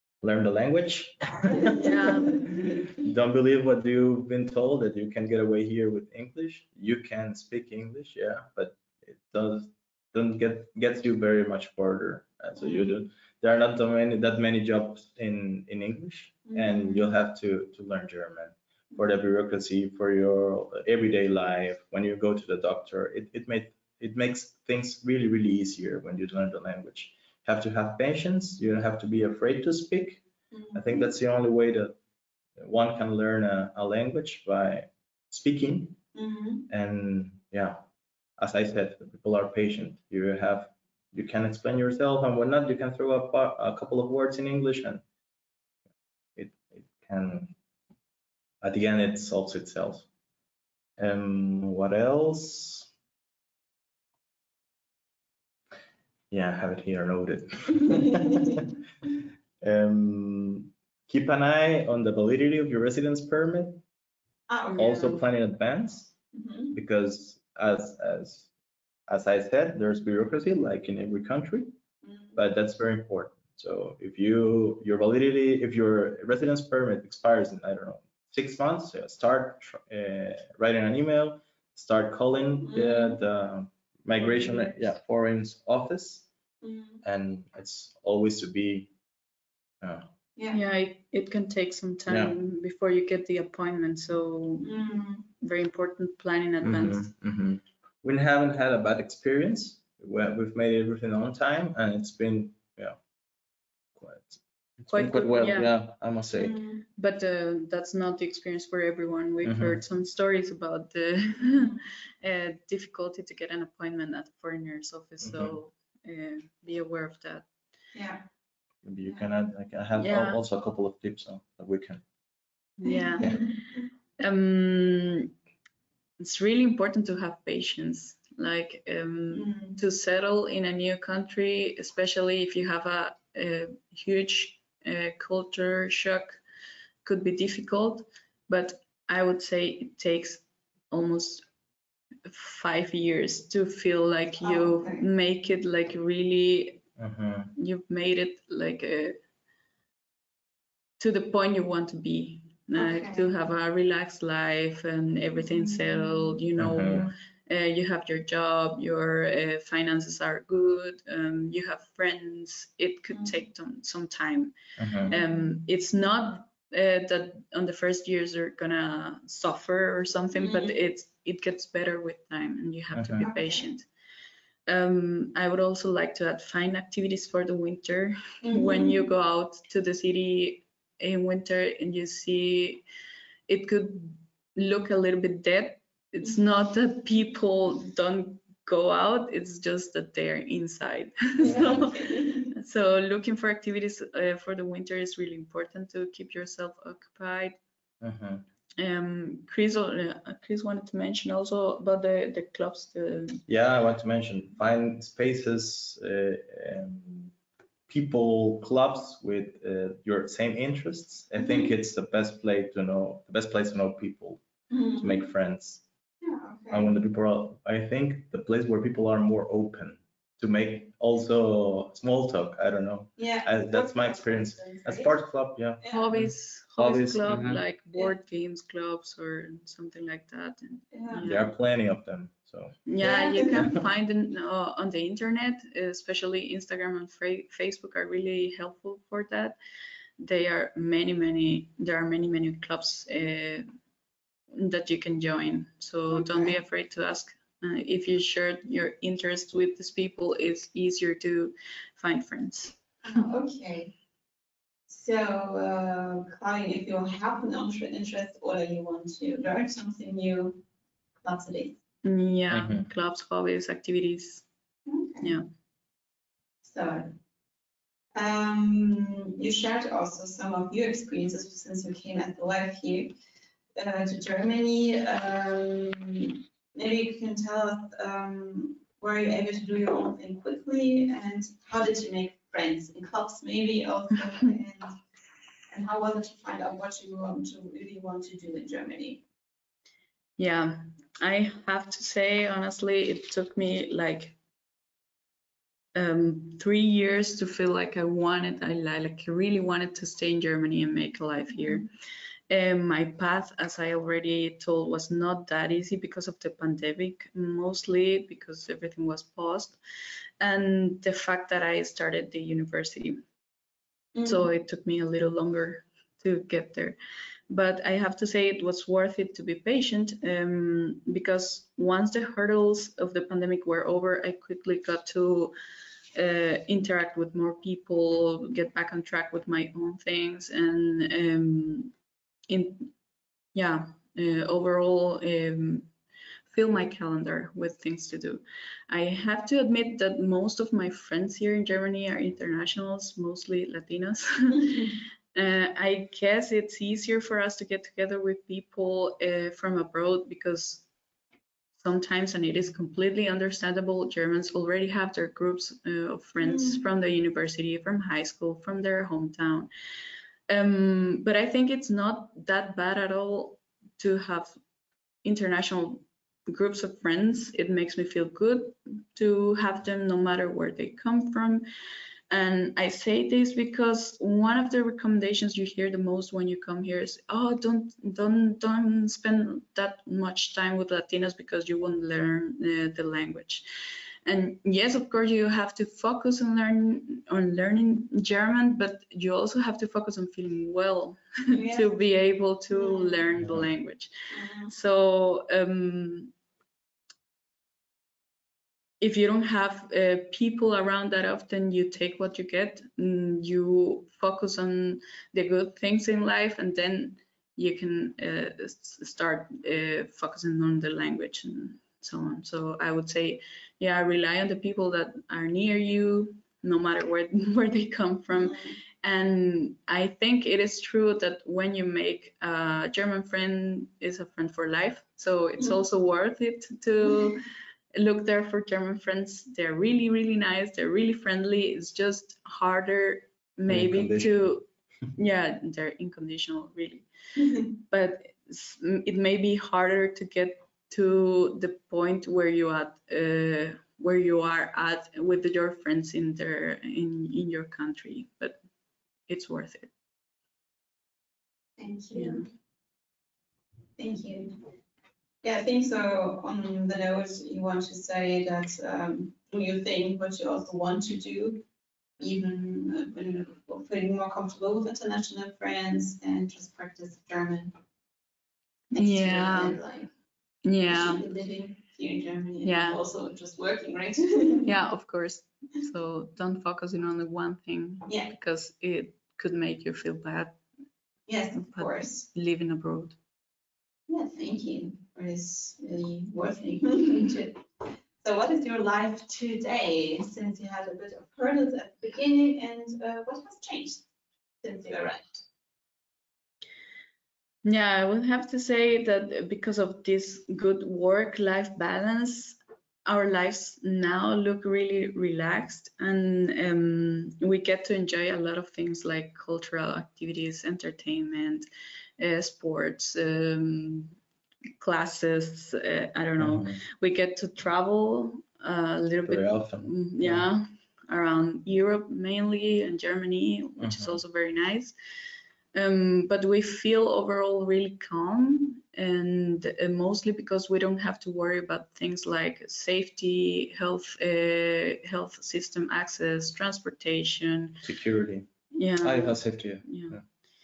Learn the language. Yeah. Don't believe what you've been told that you can get away here with English. You can speak English, yeah, but it does don't get gets you very much further. Uh, so you do there are not that many that many jobs in in English, and you'll have to to learn German for the bureaucracy, for your everyday life. When you go to the doctor, it it made it makes things really really easier when you learn the language. You have to have patience. You don't have to be afraid to speak. I think that's the only way that one can learn a, a language by speaking. Mhm. And yeah, as I said, people are patient. You have, you can explain yourself, and whatnot. you can throw up a, a couple of words in English, and it it can. At the end, it solves itself. Um, what else? Yeah, I have it here noted. um, keep an eye on the validity of your residence permit. Ah, okay. Also plan in advance Mhm. because as as as I said, there's bureaucracy like in every country, but that's very important. So if you your validity, if your residence permit expires in I don't know six months, uh, start uh, writing an email, start calling the the migration yeah foreign office, Mhm. and it's always to be. Uh, Yeah. Yeah, it, it can take some time before you get the appointment, so Mhm. very important plan in advance. Mhm, mhm. We haven't had a bad experience. We- We've made everything on time and it's been, yeah, quite, it's been Quite quite good, well, yeah. yeah, I must say. Mhm. But uh, that's not the experience for everyone. We've Mhm. heard some stories about the uh, difficulty to get an appointment at the foreigner's office, so uh, be aware of that. Yeah. Maybe you can add, like, I have Yeah. also a couple of tips on that we can. Yeah. Um, it's really important to have patience. Like um, Mhm. to settle in a new country, especially if you have a, a huge uh, culture shock, could be difficult. But I would say it takes almost five years to feel like Oh, you okay. make it like really Mhm. you've made it like a to the point you want to be like to have a relaxed life and everything settled you know Mhm. uh, you have your job your uh, finances are good um, you have friends it could Mhm. take some, some time Mhm. um, it's not uh, that on the first years you're gonna suffer or something but Mhm. it's it gets better with time and you have to be Mhm. Okay. patient um, i would also like to add find activities for the winter Mm-hmm. when you go out to the city in winter and you see it could look a little bit dead. It's not that people don't go out it's just that they're inside. So, so looking for activities uh, for the winter is really important to keep yourself occupied. Mhm. um chris uh, chris wanted to mention also about the the clubs the Yeah, I want to mention find spaces, uh, um, people, clubs with uh, your same interests. I think it's the best place to know, the best place to know people, to make friends. Yeah, And okay. when the people are, I think the place where people are more open to make also small talk. I don't know. Yeah. I- that's my for experience. instance, A right? sports club, yeah. Yeah. hobbies hobbies Hobbies, club mhm. like board games clubs or something like that and Yeah. There are plenty of them. So Yeah, Yeah. you can find them uh, on the internet, especially Instagram and Fra- Facebook are really helpful for that. They are many, many, there are many, many clubs uh, that you can join. So don't be afraid to ask. Uh, if you share your interest with these people, it's easier to find friends. Okay. So, uh, Claudia, if you have an interest or you want to learn something new, lots of it. Yeah, Mhm. clubs, hobbies, activities. Okay. Yeah. So, um, you shared also some of your experiences since you came as a wife here uh, to Germany. Um, maybe you can tell us, um, were you able to do your own thing quickly and how did you make friends in clubs maybe also and, and how was it to find out what you want to really want to do in Germany? Yeah, I have to say honestly, it took me like um, three years to feel like I wanted, I like really wanted to stay in Germany and make a life here. And my path, as I already told, was not that easy because of the pandemic, mostly because everything was paused, and the fact that I started the university. So it took me a little longer to get there. But I have to say it was worth it to be patient um, because once the hurdles of the pandemic were over, I quickly got to uh, interact with more people, get back on track with my own things, and um, in yeah, uh, overall um, fill my calendar with things to do. I have to admit that most of my friends here in Germany are internationals, mostly Latinas. Uh, I guess it's easier for us to get together with people uh, from abroad because sometimes, and it is completely understandable, Germans already have their groups uh, of friends Mm. from the university, from high school, from their hometown. Um, but I think it's not that bad at all to have international groups of friends. It makes me feel good to have them no matter where they come from. And I say this because one of the recommendations you hear the most when you come here is, oh, don't don't don't spend that much time with Latinos because you won't learn uh, the language. And yes, of course, you have to focus on learn on learning German, but you also have to focus on feeling well Yeah. to be able to learn the Mhm. language. Mhm. So um, if you don't have uh, people around that often, you take what you get, you focus on the good things in life, and then you can uh, start uh, focusing on the language and so on. So I would say, yeah, rely on the people that are near you, no matter where where they come from. And I think it is true that when you make a German friend is a friend for life. So it's Mm. also worth it to look there for German friends. They're really, really nice. They're really friendly. It's just harder maybe to, yeah, they're unconditional, really. But it may be harder to get to the point where you at uh, where you are at with your friends in their in in your country but it's worth it Thank you. Thank you. Yeah, I think so. On the note, you want to say that um, do you think what you also want to do, even uh, when feeling more comfortable with international friends and just practice German? next to your Yeah. life? yeah Living here in Germany and Yeah. also just working, right? yeah of course so don't focus in only one thing Yeah, because it could make you feel bad yes, of course. living abroad Yeah, thank you this really worthy tip. So what is your life today, since you had a bit of hurdles at the beginning, and uh, what has changed since you arrived? Yeah, I would have to say that because of this good work-life balance, our lives now look really relaxed and um, we get to enjoy a lot of things like cultural activities, entertainment, uh, sports, um, classes, uh, I don't know. Mhm. We get to travel a little bit often. Mm, yeah, around Europe mainly and Germany, which is Mhm. also very nice. Um, but we feel overall really calm and uh, mostly because we don't have to worry about things like safety, health, uh, health system access, transportation. Security. Yeah, I have safety. yeah. yeah.